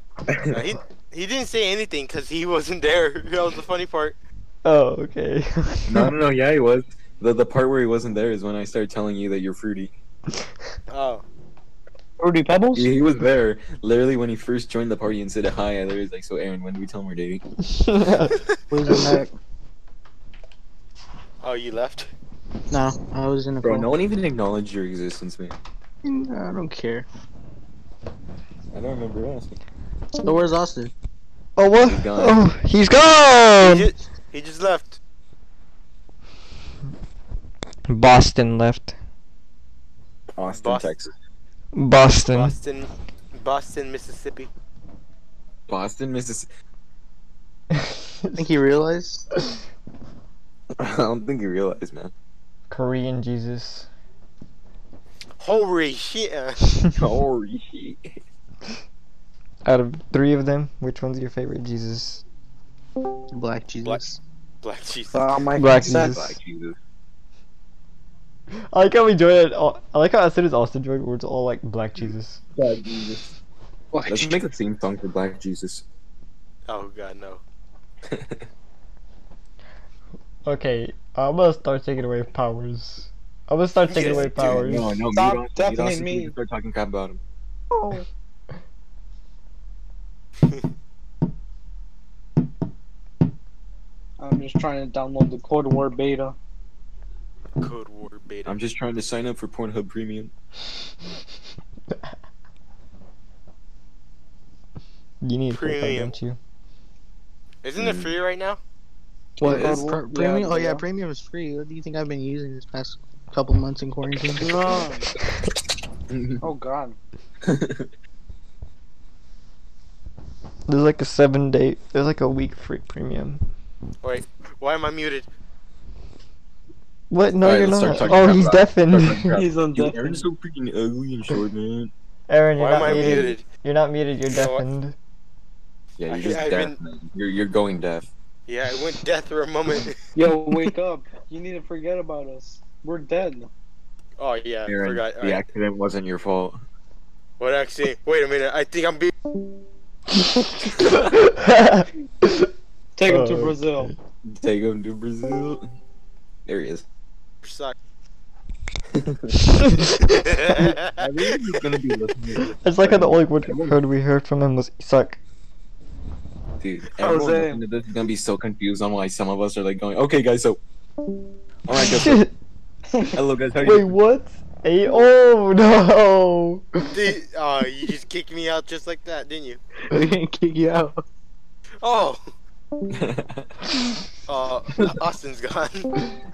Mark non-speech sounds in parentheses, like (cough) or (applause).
Uh, he, he didn't say anything because he wasn't there. (laughs) That was the funny part. Oh, okay. no, no, no. Yeah, he was. The the part where he wasn't there is when I started telling you that you're fruity. (laughs) Oh. Rudy Pebbles. He, he was there literally when he first joined the party and said hi. I was like, "So, Aaron, when do we tell him we're dating?" Where's your neck? Oh, you left? No, I was in a Bro, call. no one even acknowledged your existence, man. I don't care. I don't remember asking. So where's Austin? oh what? He's gone. Oh, he's He Um, gone. just, he just left. Boston left. Austin, Boston. Texas. Boston. Boston, Boston, Mississippi. Boston, Mississippi. I think he realized. (laughs) I don't think you realize, man. Korean Jesus. Holy shit. (laughs) uh, Oh, yeah. Out of three of them, which one's your favorite Jesus? Black Jesus. Black- Black Jesus. Oh my Black consent. Jesus. Black Jesus. I like how we joined. All, I like how as soon as Austin joined, we're all like Black Jesus. Black Jesus. Let's make a theme song for Black Jesus. (laughs) Oh, God, no. Okay, I'm gonna start taking away powers. I'm gonna start taking Yes, away dude, powers. No, no, Stop you don't. You deafening don't see me. people start talking crap about him. (laughs) I'm just trying to download the Cold War beta. Code War beta. I'm just trying to sign up for Pornhub (laughs) Premium. You need to Premium. don't you? Isn't it Mm. free right now? What Yeah, is it's- pr- yeah, premium? oh yeah. yeah, premium is free. What do you think I've been using this past couple months in quarantine? No. Oh God. There's like a seven day. There's like a week free premium. Wait, why am I muted? What? No, Alright, you're let's not. start talking Oh, crap he's about it. deafened. (laughs) Start talking crap. He's on Yo, death. Aaron's so freaking ugly and short, man. Aaron, you're Why am not I muted. muted? You're not muted. You're You know what? deafened. Yeah, you're I- just I've deaf. been- man. You're you're going deaf. Yeah, I went death for a (laughs) moment. (laughs) Yo, wake up! You need to forget about us. We're dead. Oh, yeah, I Aaron, forgot. the Alright. accident wasn't your fault. What actually? Wait a minute. I think I'm being. (laughs) Take him to Oh, Brazil. Take him to Brazil. There he is. Suck. (laughs) I believe he's gonna be listening to this. (laughs) It's like how the only word heard we heard from him was (laughs) Isak. (laughs) Dude, everyone Jose. listening to this is gonna be so confused on why some of us are like going, okay, guys, (laughs) so. All right, guys. so- Wait, (laughs) Hello, guys. How are you? (laughs) what? Hey, oh no! (laughs) Dude, oh, you just kicked me out just like that, didn't you? They can't (laughs) kick you out. Oh, uh, (laughs) Austin's gone.